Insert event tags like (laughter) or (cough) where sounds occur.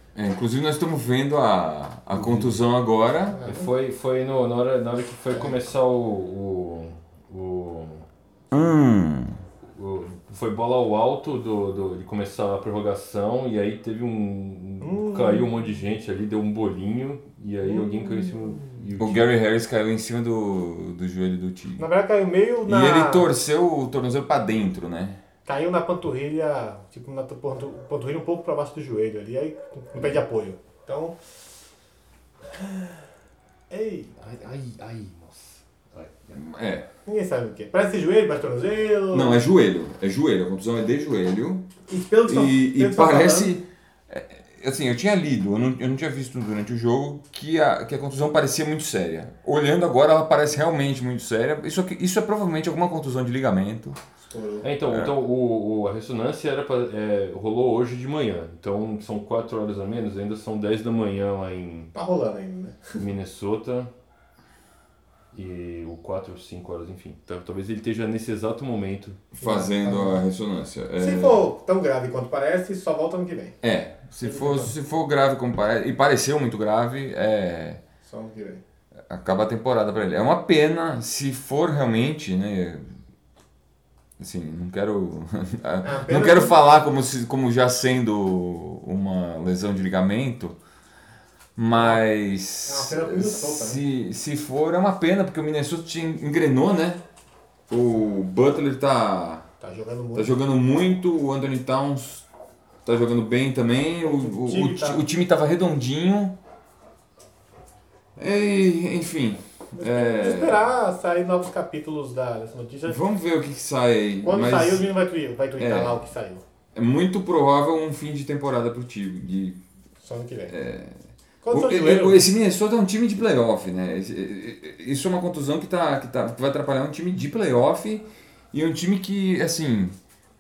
É, inclusive nós estamos vendo a, a contusão agora. Foi, foi no- na, hora, na hora que foi começar o. o, o- Hum. o- foi bola ao alto do, do- de começar a prorrogação e aí teve um. Hum. caiu um monte de gente ali, deu um bolinho e aí alguém caiu em cima. e O Gary Harris caiu em cima do, do joelho do Tigre. Na verdade, caiu meio na. E ele torceu o tornozelo pra dentro, né? Caiu na panturrilha, tipo, na tu- pantu- panturrilha um pouco pra baixo do joelho ali, aí não perde apoio. Então. (sighs) Ei, Ai, ai, ai, nossa. Ai, ai. É. ninguém sabe o que é. Parece joelho, parece tornozelo. Não, é joelho. É joelho. A contusão é de joelho. E pelo que estão- pelo E, e que estão falando, parece. é, Assim, eu tinha lido, eu não, eu não tinha visto durante o jogo que a, que a contusão parecia muito séria. Olhando agora, ela parece realmente muito séria. Isso, aqui- isso é provavelmente alguma contusão de ligamento. estourou. É, então, então o, o- a ressonância era pra, é, rolou hoje de manhã. Então são 4 horas a menos, ainda são 10 da manhã lá em Tá rolando ainda, né? Minnesota. E o ou 4 ou 5 horas, enfim. Tal- Talvez ele esteja nesse exato momento. fazendo a ressonância. É, Se for tão grave quanto parece, só volta ano que vem. É, se for, se for grave como parece, e pareceu muito grave, é, Só ano que vem. acaba a temporada pra ele. É uma pena se for realmente, né? Assim, não quero (laughs) não É pena quero que- falar como se como já sendo uma lesão de ligamento, É uma mas pena pro Minnesota, né? se, se for é uma pena porque o Minnesota tinha- engrenou, né? O Butler tá Tá jogando muito. Tá jogando muito, o Anthony Towns tá jogando bem também, o, o, o ti- time o time, tá- tava redondinho. E, enfim. Vamos é, esperar sair novos capítulos da, dessa notícia. vamos ver o que, que sai aí. Quando mas sair, o menino vai twittar, vai twittar É. lá o que saiu. É muito provável um fim de temporada pro time. de- Só ano que vem. Quando É. O- sou e- joelho, e- Esse Minnesota é um time de playoff, né? Esse- e- e- Isso é uma contusão que, tá, que, tá, que vai atrapalhar um time de playoff e um time que, assim.